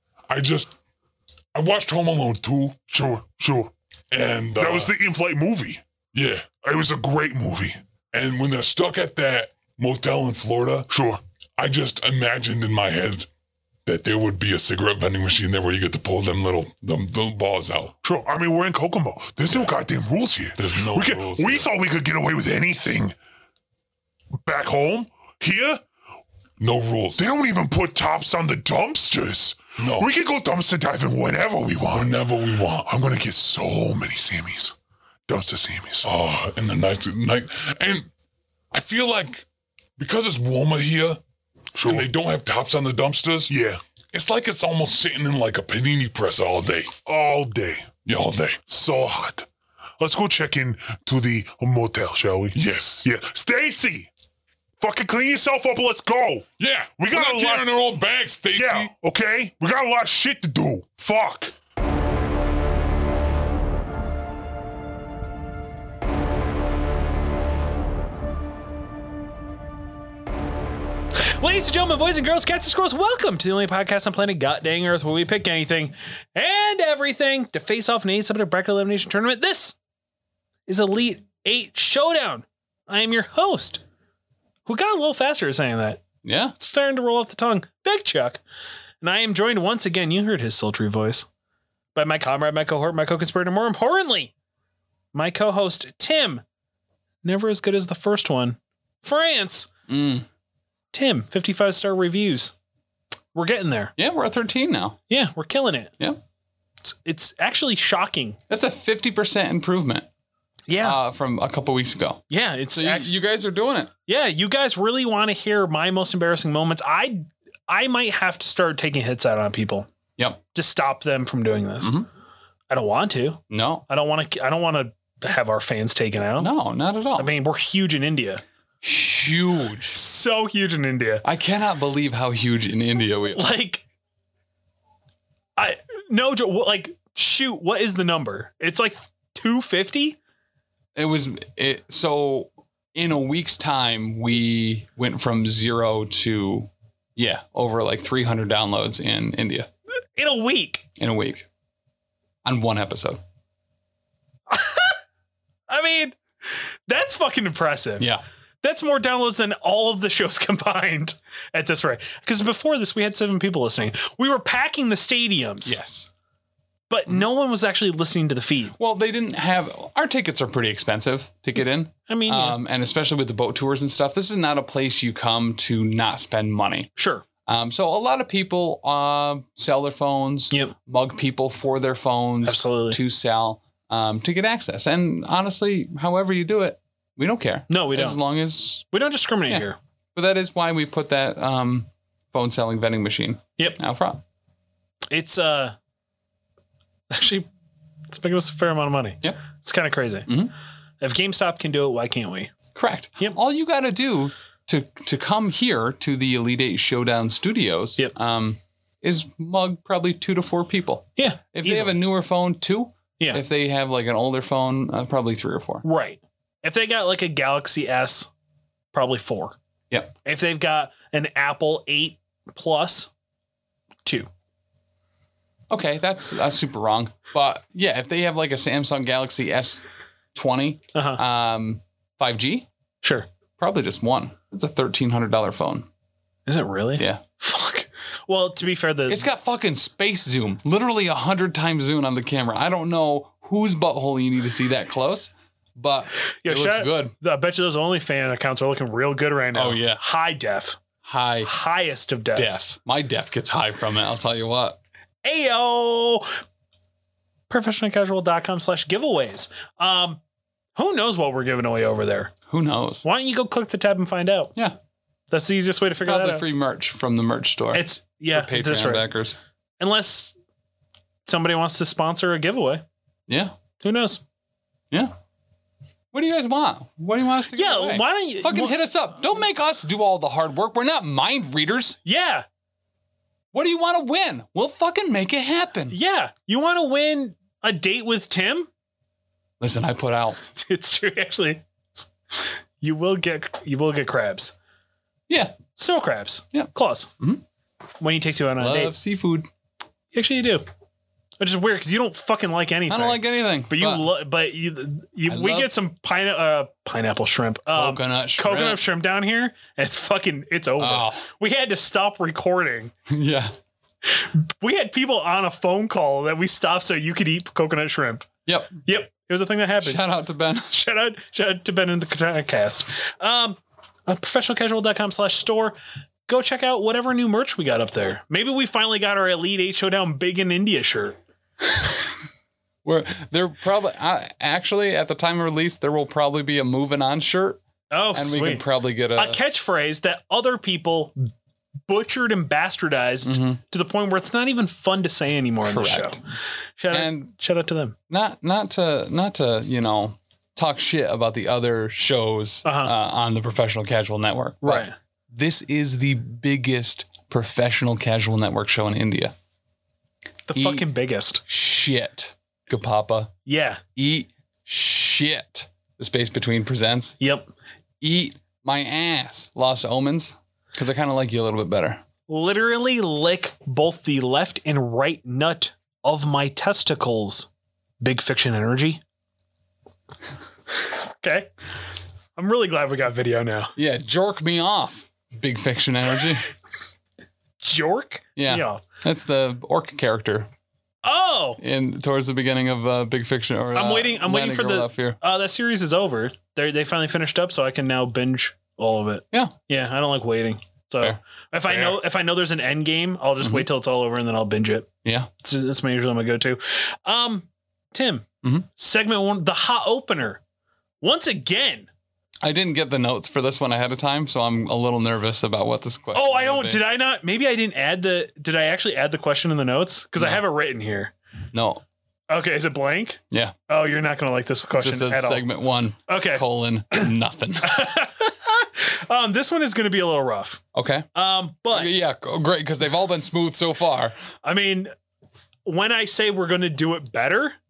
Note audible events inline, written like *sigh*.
I just, I watched Home Alone 2 Sure, sure. and That uh, was the in-flight movie. yeah. It was a great movie. And when they're stuck at that motel in Florida, Sure. I just imagined in my head that there would be a cigarette vending machine there where you get to pull them little, them, them balls out. Sure. I mean, we're in Kokomo. There's no goddamn rules here. There's no we can, rules We here. thought we could get away with anything. Back home, here, No rules. They don't even put tops on the dumpsters. No. We can go dumpster diving whenever we want. Whenever we want. I'm gonna get so many Sammys. Dumpster Sammys. Oh, and the nights night. And I feel like because it's warmer here Sure. and they don't have tops on the dumpsters, yeah. it's like it's almost sitting in like a panini press all day. All day. Yeah, all day. So hot. Let's go check in to the motel, shall we? Yes. Yeah. Stacy! Fucking clean yourself up and let's go! Yeah. We We're got not a lot- carrying our own bags, Stacy. *laughs* Yeah, okay? We got a lot of shit to do. Fuck. Ladies and gentlemen, boys and girls, cats and squirrels, welcome to the only podcast on planet God dang Earth where we pick anything and everything to face off in a subject bracket elimination tournament. This is Elite Eight Showdown. I am your host, who got a little faster at saying that. Yeah. It's starting to roll off the tongue. Big Chuck. And I am joined once again, you heard his sultry voice, by my comrade, my cohort, my co conspirator, more importantly, my co host, Tim. Never as good as the first one. France. Mm. Tim, 55 star reviews. We're getting there. Yeah, we're at 13 now. Yeah, we're killing it. Yeah. It's, it's actually shocking. That's a 50% improvement Yeah. uh, from a couple weeks ago. yeah, it's So you, act- you guys are doing it. yeah, you guys really want to hear my most embarrassing moments. I I might have to start taking hits out on people Yep. to stop them from doing this. Mhm. I don't want to. No. I don't want to I don't want to have our fans taken out. No, not at all. I mean, we're huge in India. huge. So huge in India. I cannot believe how huge in India we are. *laughs* Like I no jo- like shoot, what is the number? It's like 250? It was it. So in a week's time, we went from zero to yeah, over like 300 downloads in India in a week. in a week on one episode. I mean, that's fucking impressive. Yeah. That's more downloads than all of the *laughs* shows combined at this rate. Because before this, we had seven people listening. We were packing the stadiums, Yes. but no one was actually listening to the feed. Well, they didn't have our tickets are pretty expensive to get in. I mean, yeah, Um, and especially with the boat tours and stuff, this is not a place you come to not spend money. sure. Um, so a lot of people uh, sell their phones, Yep. mug people for their phones Absolutely. to sell um, to get access. And honestly, however you do it, we don't care. No, we as don't. long as, We don't discriminate Yeah. here. but that is why we put that um, phone selling vending machine Yep. out front. It's uh *laughs* actually it's making us a fair amount of money. Yep. It's kind of crazy. Mhm. If GameStop can do it, why can't we? Correct. Yep. All you got to do to to come here to the Elite Eight Showdown Studios Yep. um, is mug probably two to four people. Yeah. If easily. they have a newer phone, two. Yeah. If they have like an older phone, uh, probably three or four. Right. If they got like a Galaxy S, probably four. Yep. If they've got an Apple 8 Plus, two. Okay, that's that's super wrong. But yeah, if they have like a Samsung Galaxy S twenty Uh huh. um five G, Sure. probably just one. It's a thirteen hundred dollar phone. Is it really? Yeah. Fuck. Well, to be fair, the It's got fucking space zoom, literally a hundred times zoom on the camera. I don't know whose butthole you need to see that close, but Yeah, it looks shout- good. I bet you those OnlyFan accounts are looking real good right now. Oh, yeah. High def. High Highest of def. def. My def gets high from it. I'll tell you what. Ayo. Professionalcasual.com slash giveaways. Um, who knows what we're giving away over there? Who knows? Why don't you go click the tab and find out? Yeah. That's the easiest way to figure that Probably out. free merch from the merch store. It's yeah, for that's Patreon right. backers. Unless somebody wants to sponsor a giveaway, Yeah. who knows? Yeah. What do you guys want? What do you want us to give Yeah, away? why don't you Fucking wh- hit us up. Don't make us do all the hard work. We're not mind readers. Yeah, What do you want to win? We'll fucking make it happen. yeah. You want to win a date with Tim? *laughs* Listen, I put out. It's true, actually. You will get you will get crabs, Yeah. snow crabs. Yeah. Mm-hmm. claws. When you take two out on a Love date, seafood. actually you do. Which is weird because you don't fucking like anything. I don't like anything. but you, lo- but you, you I we love- get some pine- uh, pineapple shrimp, um, coconut shrimp. *laughs* coconut shrimp down here. And it's fucking, it's over. Oh, we had to stop recording. yeah. We had people on a phone call that we stopped so you could eat coconut shrimp. Yep. Yep, it was a thing that happened. *laughs* Shout, Shout out to Ben. *laughs* uh, out, shout out to Ben in the cast. Um, on professionalcasual.com slash store. go check out whatever new merch we got up there. Maybe we finally got our Elite Eight Showdown Big in India shirt. We're, they're probably uh, actually at the time of release there will probably be a moving on shirt, Oh, and sweet. we could probably get a catchphrase that other people butchered and bastardized Mhm. to the point where it's not even fun to say anymore on the show. Correct. Shout out, and shout out to them. not not to not to you know talk shit about the other shows uh Uh-huh. on the professional casual network but Right. this is the biggest professional casual network show in india The E- fucking biggest. shit gapapa Yeah. eat shit the space between presents Yep. eat my ass lost omens because i kind of like you a little bit better Literally lick both the left and right nut of my testicles. Big fiction energy. *laughs* okay. I'm really glad we got video now. yeah jerk me off big fiction energy *laughs* Jork? Yeah. that's the orc character Oh, in towards the beginning of uh, big fiction or, I'm uh, waiting- I'm waiting Landing for Girl the- Up Here. uh, that series is over. They they finally finished up, so I can now binge all of it. Yeah. Yeah, I don't like waiting. So Fair. Mhm. if I know if I know there's an end game, I'll just wait till it's all over and then I'll binge it. yeah It's, that's my usually my go-to. Um, Tim, Mhm. segment one, the hot opener. Once again. I didn't get the notes for this one ahead of time, so I'm a little nervous about what this question. Oh, I will don't. be. Did I not? Maybe I didn't add the. Did I actually add the question in the notes? Because I No. have it written here. No, Okay, is it blank? Yeah. Oh, you're not gonna like this it question just says at all. segment one Okay. colon nothing. *laughs* um, this one is gonna be a little rough. *laughs* Okay, Um, but yeah, oh, great because they've all been smooth so far. I mean, when I say we're going to do it better